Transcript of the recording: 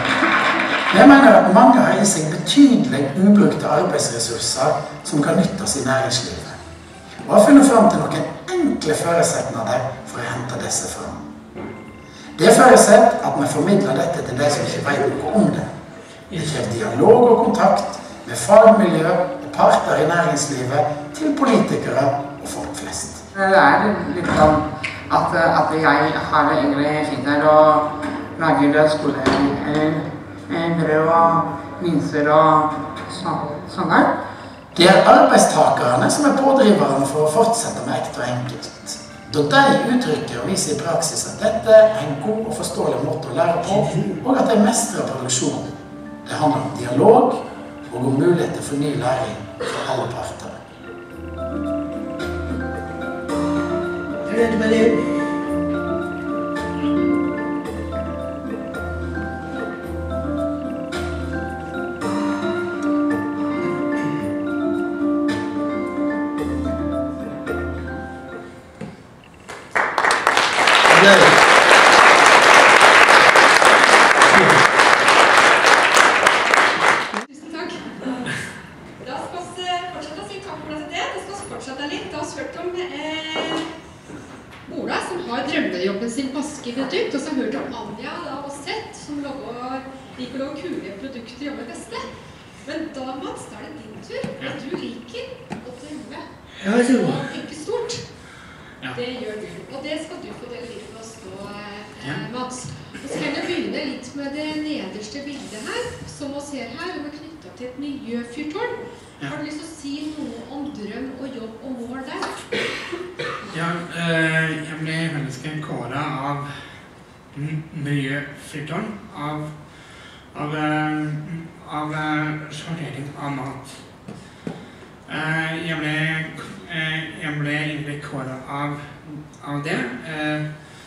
Jeg mener at mange har i seg betydelig ubrukte arbeidsressurser som kan nyttes i næringslivet, og har funnet fram til noen enkle forutsetninger for å hente disse fram. Det forutsetter at vi formidler dette til de som ikke vet noe om det. Det krever dialog og kontakt med fagmiljø og parter i næringslivet til politikere og folk flest. Det er litt sånn at, at jeg har egentlig sitter og lager skole eller eh, og minser og så, sånn der. Det er arbeidstakerne som er pådriverne for å fortsette med ekte og enkelt. Da de uttrykker og viser i praksis at dette er en god og forståelig måte å lære på, og at de mestrer produksjonen. Det handler om dialog og om muligheter for ny læring for alle parter. Er det med det? Tusen takk. Da skal vi fortsette å si takk for det. Da skal vi fortsette litt. Da har vi hørt om eh, Ola, som har drømmejobben sin på Asker Produkt. Og så har vi hørt om Anja da, og Seth, som lager, liker å lage kule produkter og jobber beste. Men da, Mats, da er det din tur. Og du liker å drømme Ja, så bra. og tenke stort. Ja. Det gjør du. Og det skal du få dele litt med oss nå, eh, Ja. Mats. Og så kan jeg begynne litt med det nederste bildet her, som vi ser her. Den er knytta til et miljøfyrtårn. Ja. Har du lyst til å si noe om drøm og jobb og mål der? Ja, eh, jeg ble faktisk kåra av M- Miljøfyrtårn av, av, eh, av eh, sortering av mat. Eh, jeg ble, jeg ble egentlig kåra av, av det.